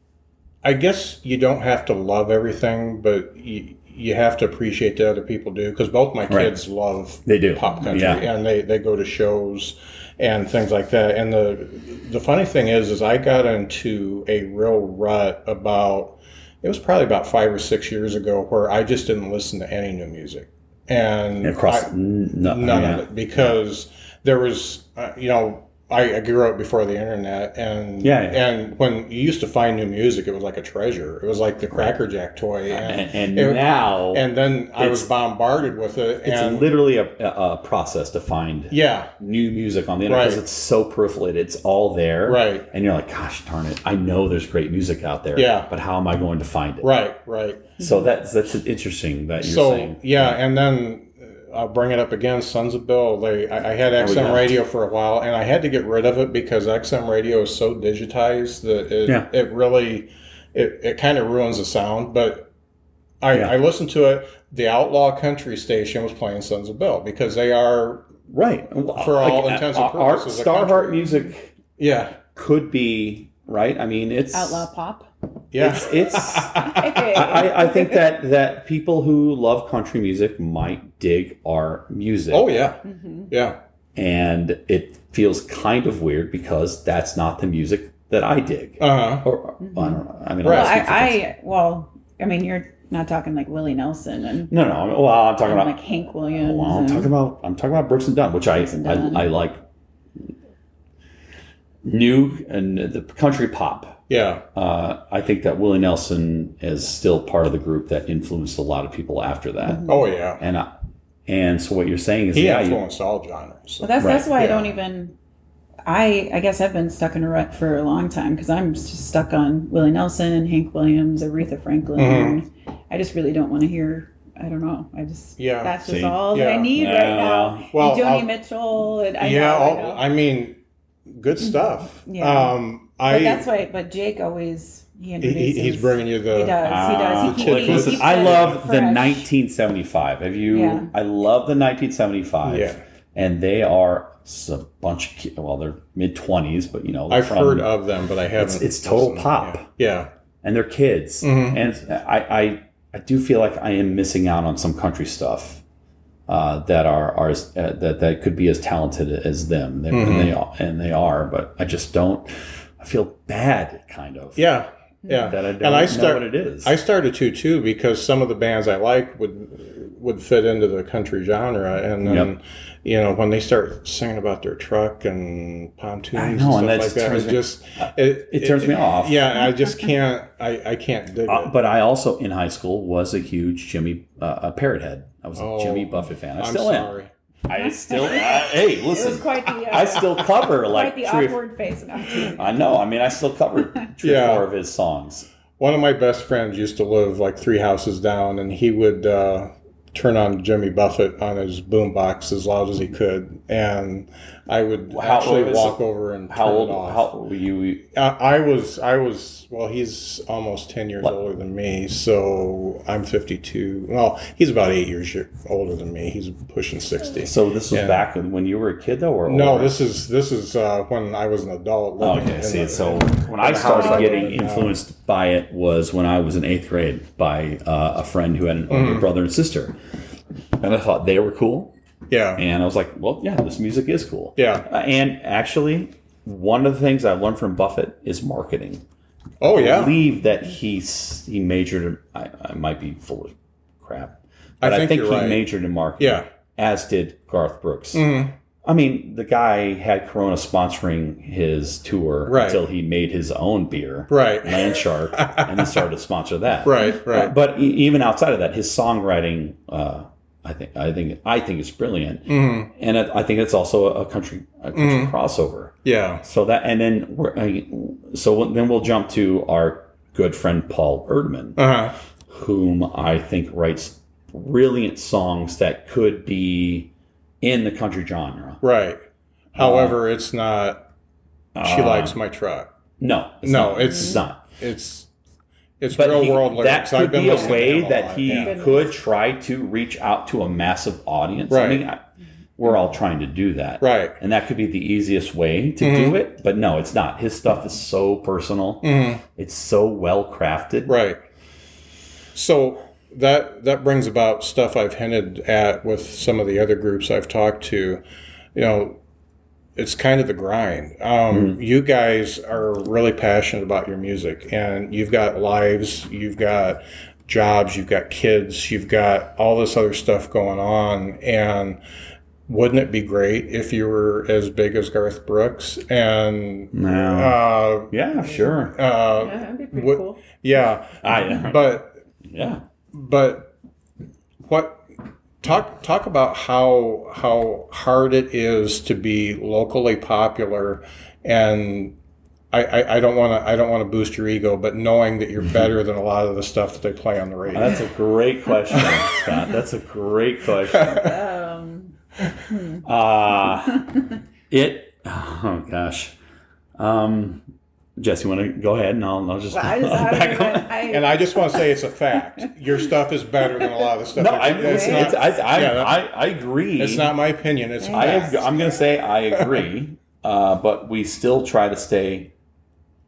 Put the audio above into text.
I guess you don't have to love everything, but you, you have to appreciate that other people do. Because both my Right. kids love They do. pop country, Yeah. and they, they go to shows and things like that. And the the funny thing is, is I got into a real rut about it was probably about five or six years ago where I just didn't listen to any new music. And across I- n- no- none yeah. of it because there was uh, you know I, I grew up before the internet and Yeah. and when you used to find new music it was like a treasure it was like the Cracker Jack toy and and, and it- now and then I was it's- bombarded with it it's and literally a, a a process to find yeah new music on the internet because Right. it's so proliferated. It's all there, Right. And you're like, gosh darn it! I know there's great music out there, Yeah. But how am I going to find it? right right So that's that's interesting that you're so saying. yeah and then uh, I'll bring it up again Sons of Bill they I, I had we XM go. radio for a while and I had to get rid of it because XM radio is so digitized that it, Yeah. it really it, it kind of ruins the sound but I, Yeah. I listened to it. The Outlaw Country Station was playing Sons of Bill because they are, right? For all intents and our, purposes, a Starheart country. music yeah, could be right. I mean, it's Outlaw pop. yeah, It's, it's I, I- I think that that people who love country music might dig our music. oh yeah, hmm yeah, and it feels kind of weird because that's not the music that I dig. uh huh, Or I don't know. I mean, I'm Right. Well, not speaking for I, I myself. well, I mean, you're not talking like Willie Nelson and no, no. I'm, well, I'm talking about. like Hank Williams. well, I'm and- talking about. I'm talking about Brooks and Dunn, which I Brooks and Dunn. I, I like. New and the country pop. yeah, Uh, I think that Willie Nelson is still part of the group that influenced a lot of people after that. oh yeah. And I, and so what you're saying is He yeah, you- influenced all genres. Well, that's that's Right, why I yeah. don't even. I I guess I've been stuck in a rut for a long time because I'm just stuck on Willie Nelson, Hank Williams, Aretha Franklin. I just really don't want to hear. I don't know. I just Mm-hmm. Yeah, That's just see. all that I Yeah. need Yeah. right now. Well, and Joni I'll- Mitchell. And I yeah, know, I, know. Mm-hmm. all, I mean, good stuff. Yeah. Um, I but that's why. But Jake always he he, introduces. he- he's bringing you He the does. He Ah, does. He, like, he, listen, keeps I it love the fresh. 1975. Have you? Yeah. I love the 1975. Yeah. And they are s- a bunch of kids. Well, they're mid 20s, but you know, they're I've from- heard of them, but I haven't. It's, it's total listened. pop, Yeah, and they're kids. Mhm. And I, I, I do feel like I am missing out on some country stuff. Uh, that are, are as- uh, that that could be as talented as them, They- Mm-hmm. and they are, and they are. But I just don't. I feel bad, kind of. yeah, Mm-hmm. yeah. That I don't and I know start, what it is. I started to too because some of the bands I like would would fit into the country genre, and then Yep. you know when they start singing about their truck and pontoons I and know, stuff and that like that, turns it me- just it, it turns me off. Yeah, I just can't. I, I can't dig Uh, it. but I also in high school was a huge Jimmy uh, a parrot head. I was Oh, a Jimmy Buffett fan. I I'm still sorry. am. I still. I, hey, It was listen. quite the. Uh, I still cover like quite the three. or- awkward phase. Enough to I know. I mean, I still cover three Yeah. or four of his songs. One of my best friends used to live like three houses down, and he would uh, turn on Jimmy Buffett on his boombox as loud as he could, and I would How actually old is- walk over and How turn old? it off. How were you? I I was, I was, well, he's almost 10 years older than me, so I'm 52. Well, he's about eight years y- older than me. He's pushing 60. So this was Yeah. back when when you were a kid, though, or No, older? this is, this is uh, when I was an adult. Oh, living okay, in see, the- so in when I the started house I getting live in now. influenced by it was when I was in eighth grade by uh, a friend who had an Mm-hmm. older brother and sister, and I thought they were cool, Yeah. and I was like, well, yeah, this music is cool. Yeah. Uh, And actually, one of the things I've learned from Buffett is marketing. Oh yeah. believe that he s- he majored. In, I, I might be full of crap, but I think think, you're he right. majored in marketing. yeah. Mm-hmm. as did Garth Brooks. I mean, the guy had Corona sponsoring his tour Right. until he made his own beer, Right. Land Shark, and then started to sponsor that, Right. Right. But e- even outside of that, his songwriting, uh, I think, I think, I think is brilliant, Mm-hmm. and I, I think it's also a country, a country crossover. Yeah. So that, and then we're, I, so we'll- then we'll jump to our good friend Paul Erdman, Uh huh. whom I think writes brilliant songs that could be in the country genre. Right. However, it's not. She Uh, likes my truck. No, it's No, not. it's- not. It's it's But real he- world lyrics. that could I've been be a listening to way him that lot, he yeah. could try to reach out to a massive audience. I Right. mean, I, we're all trying to do that, Right. Mm-hmm. And that could be the easiest way to do it. But no, it's not. His stuff is so personal. It's so well crafted. Mm-hmm. Right. So that that brings about stuff I've hinted at with some of the other groups I've talked to. You know, it's kind of the grind. Um, You guys are really passionate about your music, and you've got lives, you've got jobs, you've got kids, you've got all this other stuff going on, and wouldn't it be great if you were as big as Garth Brooks and No. uh, yeah, sure. uh, Yeah, that'd be pretty What- cool. yeah, I, but yeah. but what talk talk about how how hard it is to be locally popular and I, I, I don't want to I don't want to boost your ego, but knowing that you're better than a lot of the stuff that they play on the radio. That's a great question, Scott. That's a great question. Um, Uh, it. Oh gosh. Um, Jess, you want to go ahead and I'll, I'll just. but I just, I don't back even, on. I, and I just want to say it's a fact. Your stuff is better than a lot of the stuff. No, that- I, it's, it's, I, I, yeah, that- I, I agree. it's not my opinion. It's I, fact. ag- I'm going to say I agree, uh, but we still try to stay